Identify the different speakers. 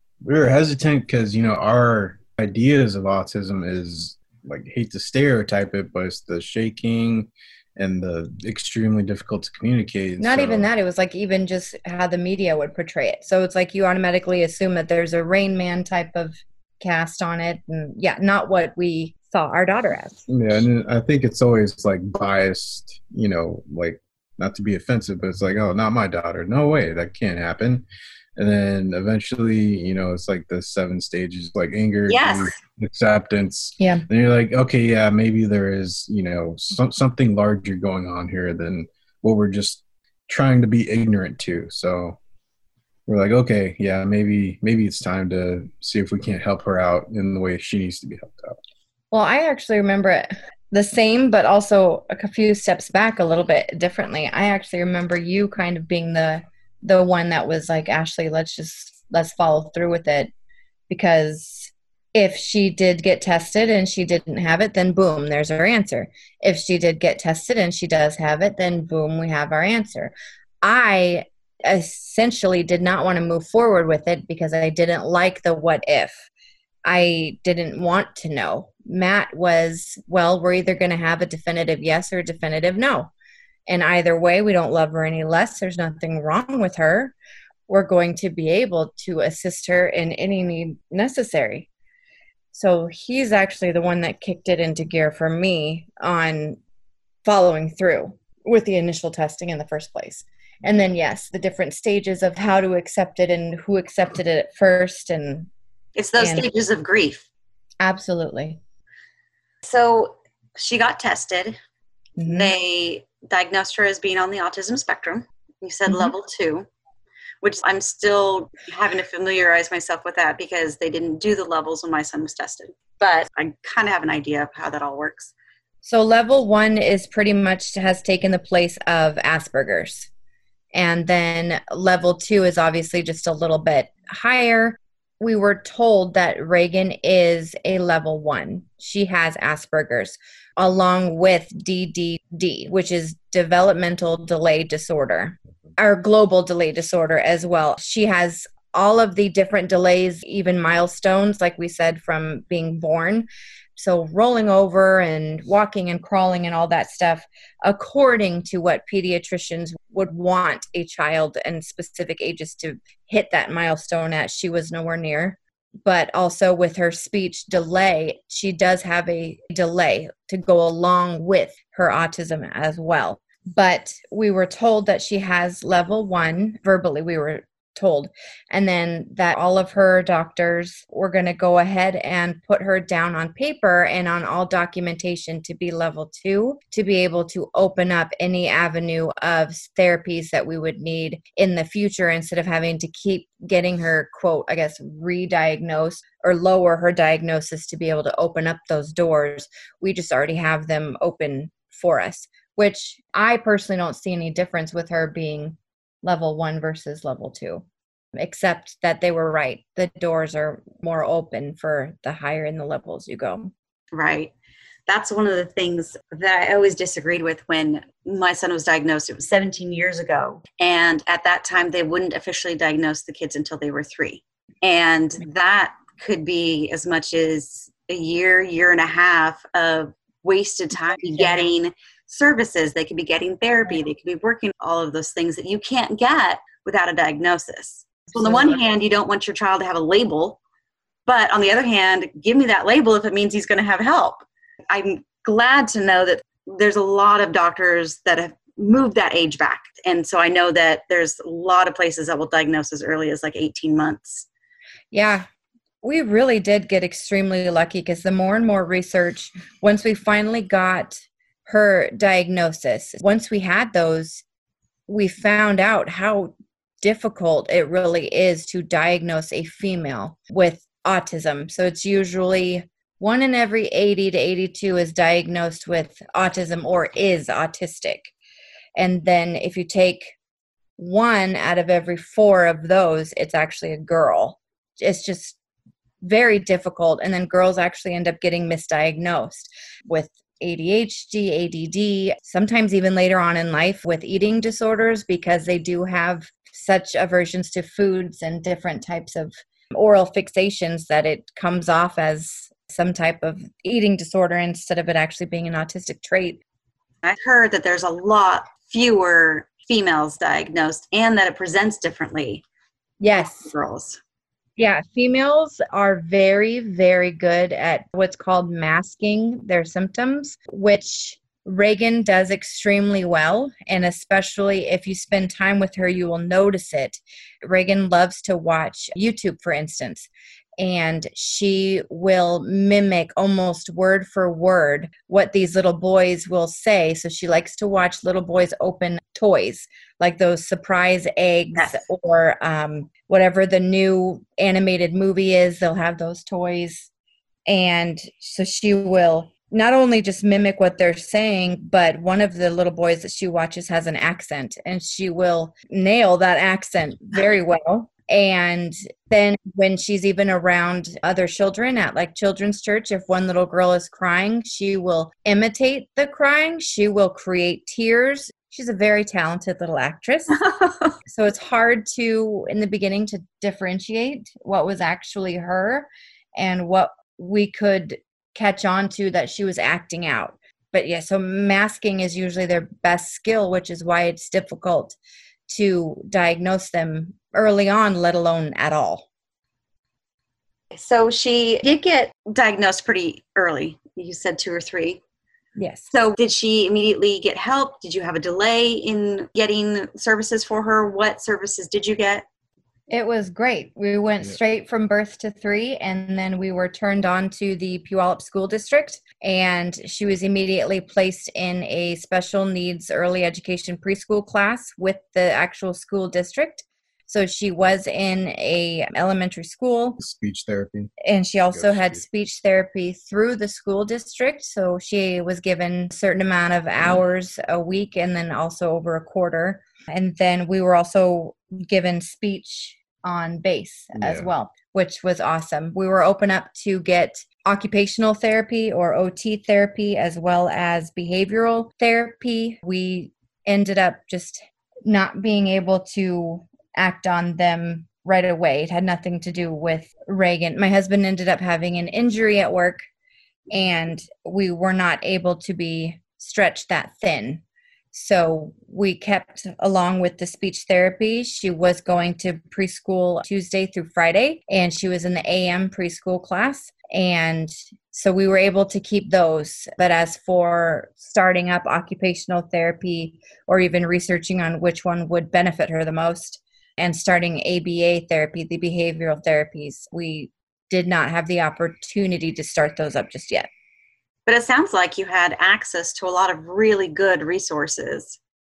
Speaker 1: we were hesitant because you know our ideas of autism is like hate to stereotype it, but it's the shaking and the extremely difficult to communicate.
Speaker 2: Not so. even that. It was like even just how the media would portray it. So it's like you automatically assume that there's a Rain Man type of cast on it, and yeah, not what we saw our daughter as.
Speaker 1: Yeah, and I think it's always like biased. You know, like not to be offensive, but it's like, oh, not my daughter. No way, that can't happen and then eventually you know it's like the seven stages like anger
Speaker 3: yes.
Speaker 1: acceptance
Speaker 2: yeah
Speaker 1: and you're like okay yeah maybe there is you know some, something larger going on here than what we're just trying to be ignorant to so we're like okay yeah maybe maybe it's time to see if we can't help her out in the way she needs to be helped out
Speaker 2: well i actually remember it the same but also a few steps back a little bit differently. I actually remember you kind of being the the one that was like ashley let's just let's follow through with it. Because if she did get tested and she didn't have it then boom there's our answer. If she did get tested and she does have it then boom we have our answer. I essentially did not want to move forward with it because i didn't like the what if. I didn't want to know matt was well we're either going to have a definitive yes or a definitive no and either way, we don't love her any less. There's nothing wrong with her. We're going to be able to assist her in any need necessary. So he's actually the one that kicked it into gear for me on following through with the initial testing in the first place. And then, yes, the different stages of how to accept it and who accepted it at first. And
Speaker 3: it's those and stages of grief.
Speaker 2: Absolutely.
Speaker 3: So she got tested. Mm-hmm. They diagnosed her as being on the autism spectrum. You said mm-hmm. level two, which I'm still having to familiarize myself with that because they didn't do the levels when my son was tested. But I kind of have an idea of how that all works.
Speaker 2: So, level one is pretty much has taken the place of Asperger's. And then level two is obviously just a little bit higher. We were told that Reagan is a level one. She has Asperger's along with DDD, which is developmental delay disorder, or global delay disorder as well. She has all of the different delays, even milestones, like we said, from being born. So, rolling over and walking and crawling and all that stuff, according to what pediatricians would want a child and specific ages to hit that milestone at, she was nowhere near but also with her speech delay, she does have a delay to go along with her autism as well. but we were told that she has level one verbally we were told. And then that all of her doctors were going to go ahead and put her down on paper and on all documentation to be level 2 to be able to open up any avenue of therapies that we would need in the future instead of having to keep getting her quote i guess re-diagnose or lower her diagnosis to be able to open up those doors. We just already have them open for us which i personally don't see any difference with her being level one versus level two, except that they were right. The doors are more open for the higher in the levels you go.
Speaker 3: Right. That's one of the things that I always disagreed with when my son was diagnosed. It was 17 years ago. And at that time, they wouldn't officially diagnose the kids until they were three. And that could be as much as a year, year and a half of wasted time getting services, they could be getting therapy, they could be working all of those things that you can't get without a diagnosis. So on the one hand, you don't want your child to have a label, but on the other hand, give me that label if it means he's going to have help. I'm glad to know that there's a lot of doctors that have moved that age back. And so I know that there's a lot of places that will diagnose as early as like 18 months.
Speaker 2: Yeah, we really did get extremely lucky because the more and more research, once we finally got her diagnosis. Once we had those, we found out how difficult it really is to diagnose a female with autism. So it's usually one in every 80 to 82 is diagnosed with autism or is autistic. And then if you take one out of every four of those, it's actually a girl. It's just very difficult. And then girls actually end up getting misdiagnosed with ADHD, ADD, sometimes even later on in life with eating disorders because they do have such aversions to foods and different types of oral fixations that it comes off as some type of eating disorder instead of it actually being an autistic trait.
Speaker 3: I've heard that there's a lot fewer females diagnosed and that it presents differently.
Speaker 2: Yes.
Speaker 3: Girls.
Speaker 2: Yeah, females are very, very good at what's called masking their symptoms, which Reagan does extremely well. And especially if you spend time with her, you will notice it. Reagan loves to watch YouTube, for instance and she will mimic almost word for word what these little boys will say. So she likes to watch little boys open toys, like those surprise eggs yes. or um, whatever the new animated movie is, they'll have those toys. And so she will not only just mimic what they're saying, but one of the little boys that she watches has an accent and she will nail that accent very well. And then when she's even around other children at like children's church, if one little girl is crying, she will imitate the crying. She will create tears. She's a very talented little actress. so it's hard to, in the beginning, to differentiate what was actually her and what we could catch on to that she was acting out. But yeah, so masking is usually their best skill, which is why it's difficult to diagnose them early on, let alone at all.
Speaker 3: So she did get diagnosed pretty early. You said two or three.
Speaker 2: Yes.
Speaker 3: So did she immediately get help? Did you have a delay in getting services for her? What services did you get?
Speaker 2: It was great. We went yeah. straight from birth to three, and then we were turned on to the Puyallup School District. And she was immediately placed in a special needs early education preschool class with the actual school district. So she was in a elementary school.
Speaker 1: Speech therapy.
Speaker 2: And she also had speech therapy through the school district. So she was given a certain amount of mm-hmm. hours a week and then also over a quarter. And then we were also given speech on base yeah. as well, which was awesome. We were open up to get occupational therapy or OT therapy as well as behavioral therapy. We ended up just not being able to act on them right away. It had nothing to do with Reagan. My husband ended up having an injury at work, and we were not able to be stretched that thin. So we kept along with the speech therapy. She was going to preschool Tuesday through Friday, and she was in the AM preschool class. And so we were able to keep those. But as for starting up occupational therapy or even researching on which one would benefit her the most and starting ABA therapy, the behavioral therapies, we did not have the opportunity to start those up just yet.
Speaker 3: But it sounds like you had access to a lot of really good resources.